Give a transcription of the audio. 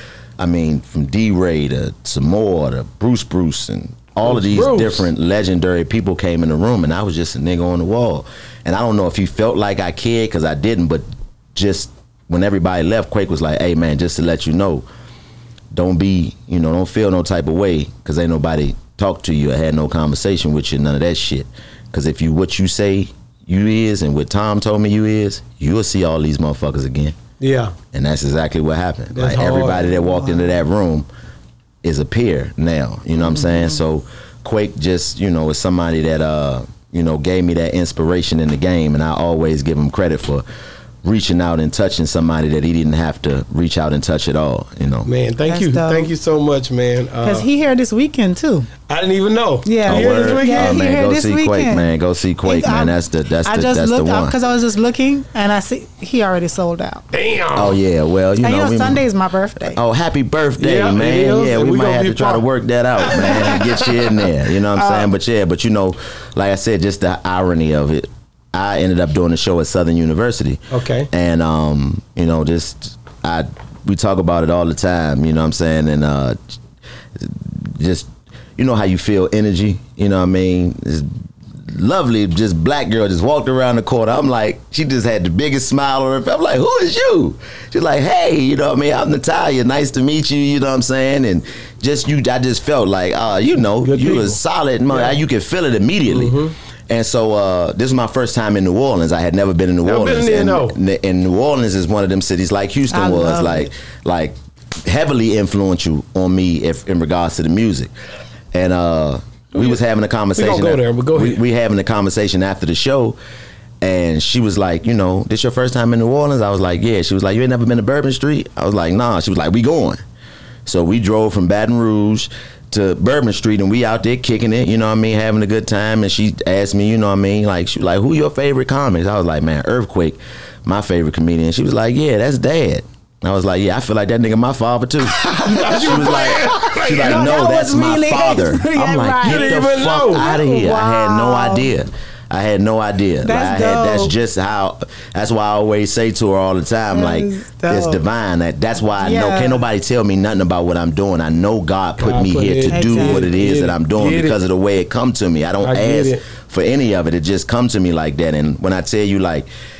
I mean, from D Ray to Sommore to Bruce Bruce and all of these Bruce. different legendary people came in the room, and I was just a nigga on the wall. And I don't know if he felt like I cared because I didn't, but just when everybody left, Quake was like, "Hey man, just to let you know, don't be, you know, don't feel no type of way because ain't nobody talked to you or had no conversation with you, none of that shit. Because if you what you say you is and what Tom told me you is, you will see all these motherfuckers again. Yeah. And that's exactly what happened. That's like everybody that walked into that room is a peer now. You know what I'm saying? So Quake just, you know, is somebody that uh, you know, gave me that inspiration in the game and I always give him credit for reaching out and touching somebody that he didn't have to reach out and touch at all, you know. Man, thank That's you. dope. Thank you so much, man. Because Uh, he here this weekend too. I didn't even know. Yeah, Oh, he here this weekend. Oh, he man, here go this see weekend. Quake, man. Go see Quake, He- man. That's the that's I the just that's the looked one. because I was just looking and I see he already sold out. Damn. Oh yeah, well you and know, you know we- Sunday is my birthday. Oh, happy birthday, Yeah, man! is, Yeah, we, we might have to try to work that out, man, get you in there. You know what I'm Uh, saying? But yeah, but you know, like I said, just the irony of it. I ended up doing a show at Southern University. Okay. And um, you know, just I we talk about it all the time. You know what I'm saying? And uh, just you know how you feel energy. You know what I mean? It's lovely, just black girl just walked around the corner. I'm like, she just had the biggest smile on her face. I'm like, who is you? She's like, hey, you know what I mean? I'm Natalia. Nice to meet you. You know what I'm saying? And just you, I just felt like, uh, you know, Good you people. was solid. man. Yeah. You could feel it immediately. And so uh, this is my first time in New Orleans. I had never been in New Never been Orleans. there, and, no. and- and New Orleans is one of them cities like Houston I was, like it. like heavily influential on me if in regards to the music. And uh, we was having a conversation. We go there, but go we, ahead. we having a conversation after the show. And she was like, you know, this your first time in New Orleans? I was like, yeah. She was like, you ain't never been to Bourbon Street? I was like, nah. She was like, we going. So we drove from Baton Rouge to Bourbon Street and we out there kicking it, you know what I mean, having a good time. And she asked me, you know what I mean, like she like, who your favorite comics? I was like, man, Earthquake, my favorite comedian. She was like, yeah, that's Dad. I was like, yeah, I feel like that nigga my father too. she was like, she's like, No, that's my father. I'm like, get the fuck out of here. I had no idea. I had no idea. That's like, I had, that's just how. That's why I always say to her all the time, like, is it's divine. That that's why I know. Can't nobody tell me nothing about what I'm doing. I know God put God me put here it- to do what it is Get that. I'm doing Get it. because of the way it come to me. I don't I ask it. for any of it. It just come to me like that. And when I tell you, like,